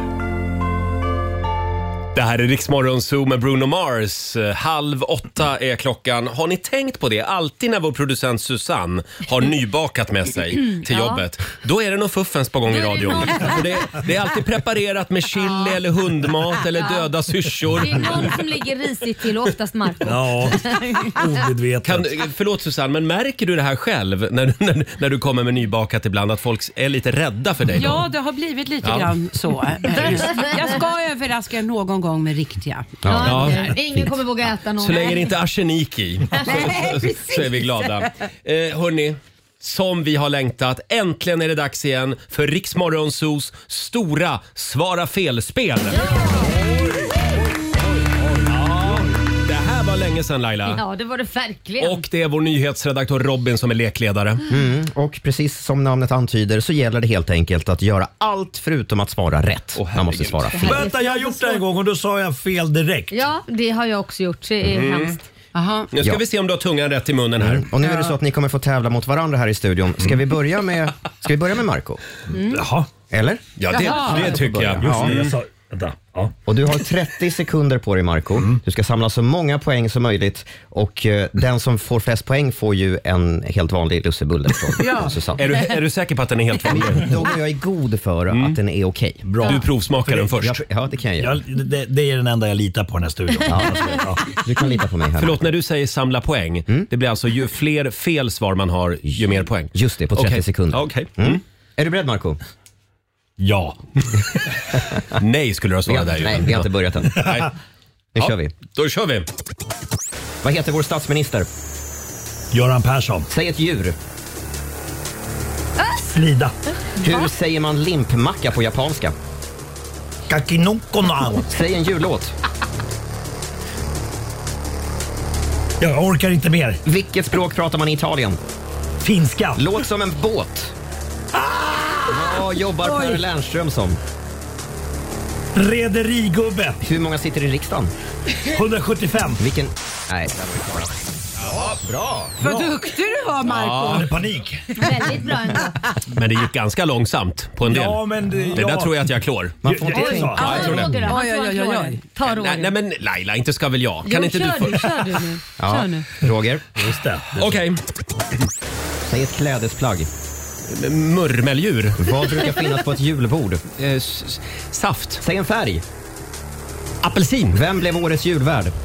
Det här är Rix Morgon Zoo med Bruno Mars. Eh, Halv åtta är klockan. Har ni tänkt på det? Alltid när vår producent Susanne har nybakat med sig till Ja. jobbet, då är det något fuffens på gång i radion. För det, det är alltid preparerat med chili eller hundmat eller döda syrsor. Det är någon som ligger risigt till och oftast Marco. Ja, obedvetet. Kan, förlåt Susanne, men märker du det här själv när, när, när du kommer med nybakat ibland, att folk är lite rädda för dig? då? Ja, det har blivit lite Ja. grann så. Jag ska överraska er någon gång med riktiga. Ja. Ja, okej. Ingen kommer våga äta någon. Så länge det inte är arsenik i Nej, så, precis. så är vi glada. Eh, hörni, som vi har längtat. Äntligen är det dags igen för Riksmorgonsos stora Svara fel-spel. Ja, det här var länge sedan Laila. Ja, det var det verkligen. Och det är vår nyhetsredaktör Robin som är lekledare. Mm, och precis som namnet antyder så gäller det helt enkelt att göra allt förutom att svara rätt. Man måste svara fel. Vänta, jag har gjort det en gång och då sa jag fel direkt. Ja, det har jag också gjort. Det är Mm. Mhm. hemskt. Aha. Nu ska Ja. Mm. vi se om du har tungan rätt i munnen här. Och nu är det så att ni kommer få tävla mot varandra här i studion. Mm. Ska vi börja med, ska vi börja med Marco? Mm. Jaha. Eller? Ja, det- Jaha. det tycker jag. Mm. Just det, jag Ja. sa... Vänta. Ja. Och du har 30 sekunder på dig Marco. Mm. Du ska samla så många poäng som möjligt och eh, den som får flest poäng får ju en helt vanlig lussebulle från Ja. Susanne. Är du, är du säker på att den är helt vanlig? Mm. Då går jag i god för att den är okej. Bra. Du provsmakar den först. Ja, ja, det kan jag göra. Jag, det, det är den enda jag litar på i den här studion. Ja. Du kan lita på mig här. Förlåt, när du säger samla poäng, det blir alltså ju fler fel svar man har, ju mer poäng? Mm. Just det, på 30 sekunder. Okej. Mm. Är du beredd Marco? Ja. Nej skulle du ha svarat där ju. Nej, vi har inte börjat än. Nej. Nu kör vi. Då kör vi. Vad heter vår statsminister? Göran Persson. Säg ett djur. Slida. Hur säger man limpmacka på japanska? Kakinokona. Säg en jullåt. Jag orkar inte mer. Vilket språk pratar man i Italien? Finska. Ah! Låt som en båt. Vad jobbar Per Lernström som? Rederigubbe. Hur många sitter i riksdagen? 175. Vilken... Nej, där var det klara. Ja, bra. Vad duktig du var Ja. Marco Hade panik. Väldigt bra ändå. Men det gick ganska långsamt på en del. Ja, men det- det ja. där tror jag att jag klår. Man får Oj, inte tänka. Ja, jag tror det. Roger då. Han Oj, tror oj, han oj, oj. klarar det. Ta Roger. Nej, nej men Laila, inte ska väl jag? Kan Jo, inte du kör få... du, kör du nu. Ja, Kör nu. Roger, Just det. Okej. säg ett klädesplagg. Murmeldjur. Vad brukar finnas på ett julbord? Eh, s- s- saft. Säg en färg. Apelsin. Vem blev årets julvärd?